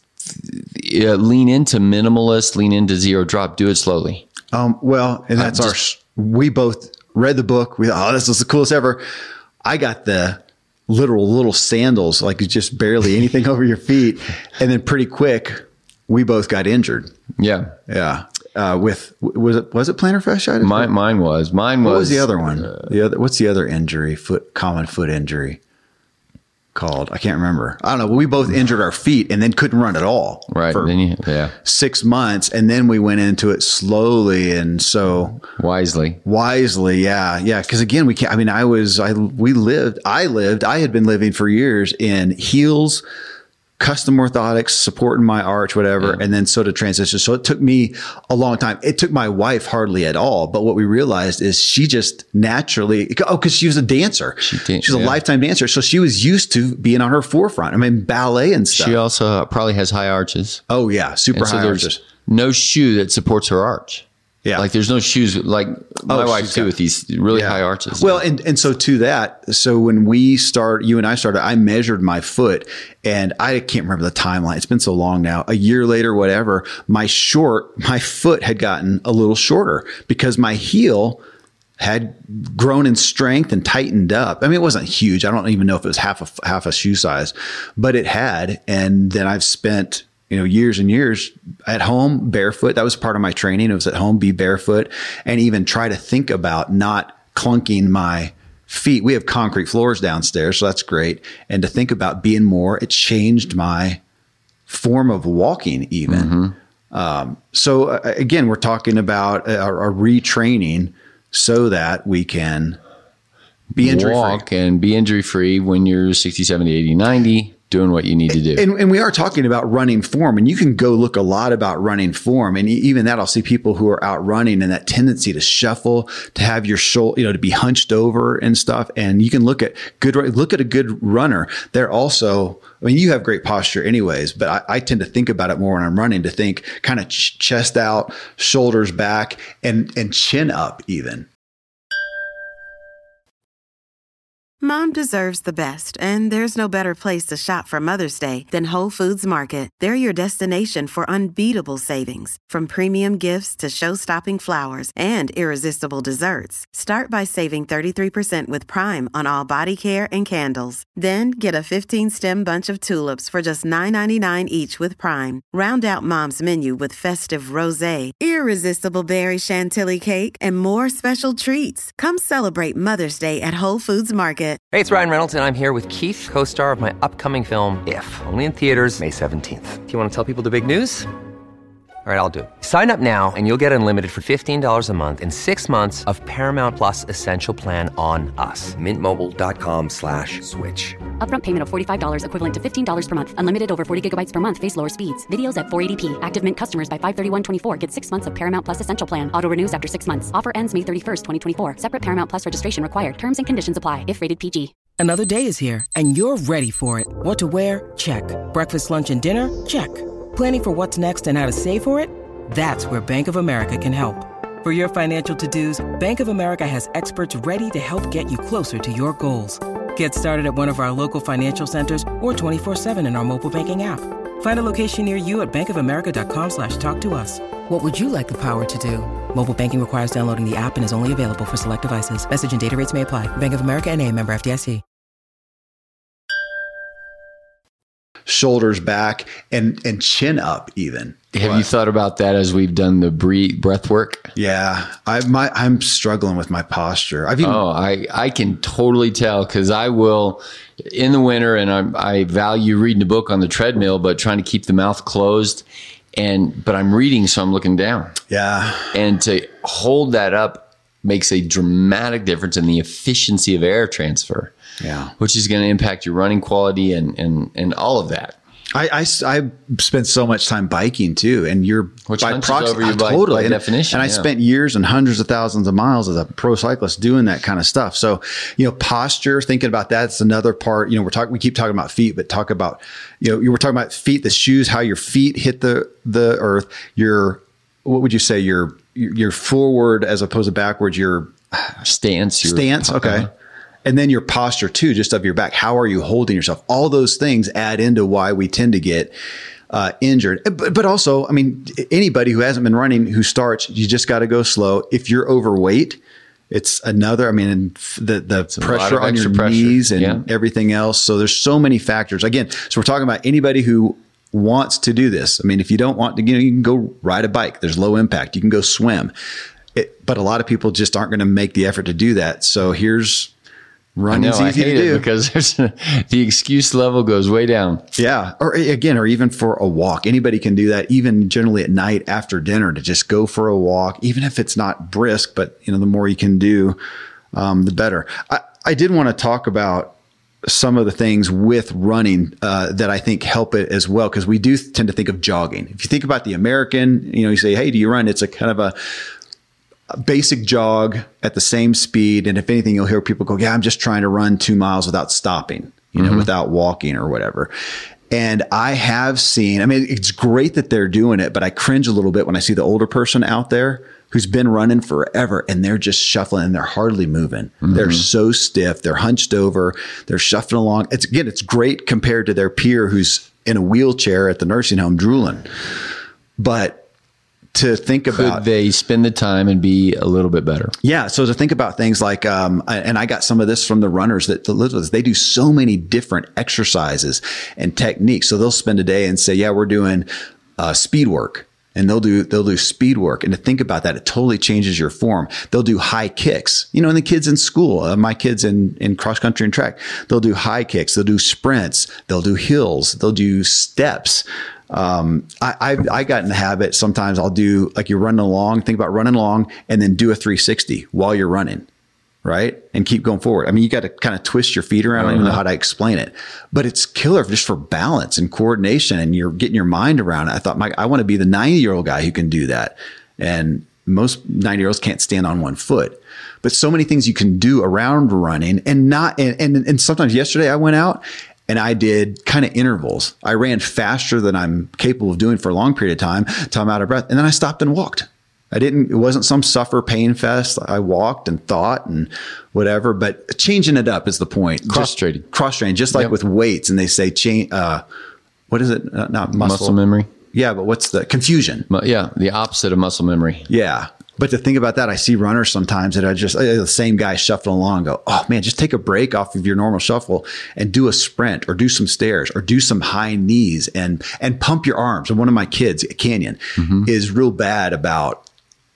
uh, lean into minimalist, lean into zero drop, do it slowly. Um, well, and that's just, our. We both read the book. We thought, oh, this is the coolest ever. I got the literal little sandals, like just barely anything over your feet. And then pretty quick, we both got injured. Yeah. Yeah. Uh, with was it was it plantar fasciitis? Mine, mine was. Mine was. What was the other one? Uh, the other. What's the other injury? Foot common foot injury called? I can't remember. I don't know. We both injured our feet and then couldn't run at all. Right. then you, yeah. Six months, and then we went into it slowly and so wisely. Wisely, yeah, yeah. Because again, we can't. I mean, I was. I we lived. I lived. I had been living for years in heels custom orthotics, supporting my arch, whatever, yeah. and then sort of transition. So it took me a long time. It took my wife hardly at all. But what we realized is she just naturally, oh, because she was a dancer. She did, She's yeah. a lifetime dancer. So she was used to being on her forefront. I mean, ballet and stuff. She also uh, probably has high arches. Oh, yeah. Super high arches. No shoe that supports her arch. Yeah. Like there's no shoes like my oh, wife too got, with these really yeah. high arches. Well, and, and so to that, so when we start, you and I started, I measured my foot and I can't remember the timeline. It's been so long now. A year later, whatever, my short, my foot had gotten a little shorter because my heel had grown in strength and tightened up. I mean, it wasn't huge. I don't even know if it was half a half a shoe size, but it had. And then I've spent you know years and years at home barefoot. That was part of my training. It was at home, be barefoot, and even try to think about not clunking my feet. We have concrete floors downstairs, so that's great. And to think about being more, it changed my form of walking even. Mm-hmm. Um, so uh, again, we're talking about a, a retraining so that we can be injury walk free. and be injury free when you're 60, 70, 80, 90 doing what you need to do. And, and, we are talking about running form, and you can go look a lot about running form. And even that, I'll see people who are out running and that tendency to shuffle, to have your shoulder, you know, to be hunched over and stuff. And you can look at good, look at a good runner. They're also, I mean, you have great posture anyways, but I, I tend to think about it more when I'm running to think kind of ch- chest out, shoulders back, and and chin up even. Mom deserves the best, and there's no better place to shop for Mother's Day than Whole Foods Market. They're your destination for unbeatable savings, from premium gifts to show-stopping flowers and irresistible desserts. Start by saving 33% with Prime on all body care and candles. Then get a 15-stem bunch of tulips for just $9.99 each with Prime. Round out Mom's menu with festive rosé, irresistible berry chantilly cake, and more special treats. Come celebrate Mother's Day at Whole Foods Market. Hey, it's Ryan Reynolds, and I'm here with Keith, co star of my upcoming film, If, only in theaters, May 17th. Do you want to tell people the big news? All right, I'll do it. Sign up now and you'll get unlimited for $15 a month in six months of Paramount Plus Essential Plan on us. Mintmobile.com slash switch. Upfront payment of $45 equivalent to $15 per month. Unlimited over 40 gigabytes per month. Face lower speeds. Videos at 480p. Active Mint customers by 531.24 get six months of Paramount Plus Essential Plan. Auto renews after six months. Offer ends May 31st, 2024. Separate Paramount Plus registration required. Terms and conditions apply if rated PG. Another day is here and you're ready for it. What to wear? Check. Breakfast, lunch, and dinner? Check. Planning for what's next and how to save for it? That's where Bank of America can help. For your financial to-dos, Bank of America has experts ready to help get you closer to your goals. Get started at one of our local financial centers or 24-7 in our mobile banking app. Find a location near you at bankofamerica.com slash talk to us. What would you like the power to do? Mobile banking requires downloading the app and is only available for select devices. Message and data rates may apply. Bank of America and a member FDIC. Shoulders back and, and chin up even. Have but, you thought about that as we've done the breath work? Yeah, I my I'm struggling with my posture. I've even, oh, I I can totally tell because I will in the winter, and I, I value reading a book on the treadmill, but trying to keep the mouth closed. And but I'm reading, so I'm looking down. Yeah, and to hold that up makes a dramatic difference in the efficiency of air transfer. Yeah, which is going to impact your running quality and and and all of that. I, I, I spent so much time biking too, and you're Which by proxy, over your totally by and, definition. And I spent years and hundreds of thousands of miles as a pro cyclist doing that kind of stuff. So, you know, posture, thinking about that's another part. You know, we're talking, we keep talking about feet, but talk about, you know, you were talking about feet, the shoes, how your feet hit the the earth. Your, what would you say? Your your forward as opposed to backwards. Your stance. Your, stance. Okay. Uh-huh and then your posture too, just of your back. How are you holding yourself? All those things add into why we tend to get uh, injured. But, but also, I mean, anybody who hasn't been running who starts, you just got to go slow. If you're overweight, it's another. I mean, the the pressure on your pressure. knees and yeah. everything else. So there's so many factors. Again, so we're talking about anybody who wants to do this. I mean, if you don't want to, you know, you can go ride a bike. There's low impact. You can go swim. It, but a lot of people just aren't going to make the effort to do that. So here's Running's I know, easy to do because the excuse level goes way down. Yeah, or again, or even for a walk. Anybody can do that. Even generally at night after dinner, to just go for a walk, even if it's not brisk. But you know, the more you can do, um, the better. I, I did want to talk about some of the things with running uh, that I think help it as well because we do tend to think of jogging. If you think about the American, you know, you say, "Hey, do you run?" It's a kind of a basic jog at the same speed. And if anything, you'll hear people go, yeah, I'm just trying to run two miles without stopping, you know, mm-hmm. without walking or whatever. And I have seen, I mean, it's great that they're doing it, but I cringe a little bit when I see the older person out there who's been running forever and they're just shuffling and they're hardly moving. Mm-hmm. They're so stiff. They're hunched over. They're shuffling along. It's again, it's great compared to their peer who's in a wheelchair at the nursing home drooling. But to think Could about they spend the time and be a little bit better? Yeah. So to think about things like, um, and I got some of this from the runners that live with us. They do so many different exercises and techniques. So they'll spend a day and say, yeah, we're doing uh, speed work. And they'll do they'll do speed work, and to think about that, it totally changes your form. They'll do high kicks, you know, and the kids in school, uh, my kids in in cross country and track, they'll do high kicks, they'll do sprints, they'll do hills, they'll do steps um, I, I've, I got in the habit. Sometimes I'll do like you're running along, think about running along and then do a 360 while you're running. Right. And keep going forward. I mean, you got to kind of twist your feet around. I don't even know uh-huh. how to explain it, but it's killer just for balance and coordination and you're getting your mind around it. I thought, Mike, I want to be the 90 year old guy who can do that. And most 90 year olds can't stand on one foot but so many things you can do around running and not and, and and sometimes yesterday I went out and I did kind of intervals. I ran faster than I'm capable of doing for a long period of time till I'm out of breath. And then I stopped and walked. I didn't, it wasn't some suffer pain fest. I walked and thought and whatever, but changing it up is the point. Cross training. Cross training, just like Yep. with weights. And they say, change, uh, what is it? Uh, not muscle. Muscle memory. Yeah, but what's the confusion? Yeah, the opposite of muscle memory. Yeah. But to think about that, I see runners sometimes that I just, uh, the same guy shuffling along and go, oh man, just take a break off of your normal shuffle and do a sprint or do some stairs or do some high knees and, and pump your arms. And one of my kids, Canyon, is real bad about,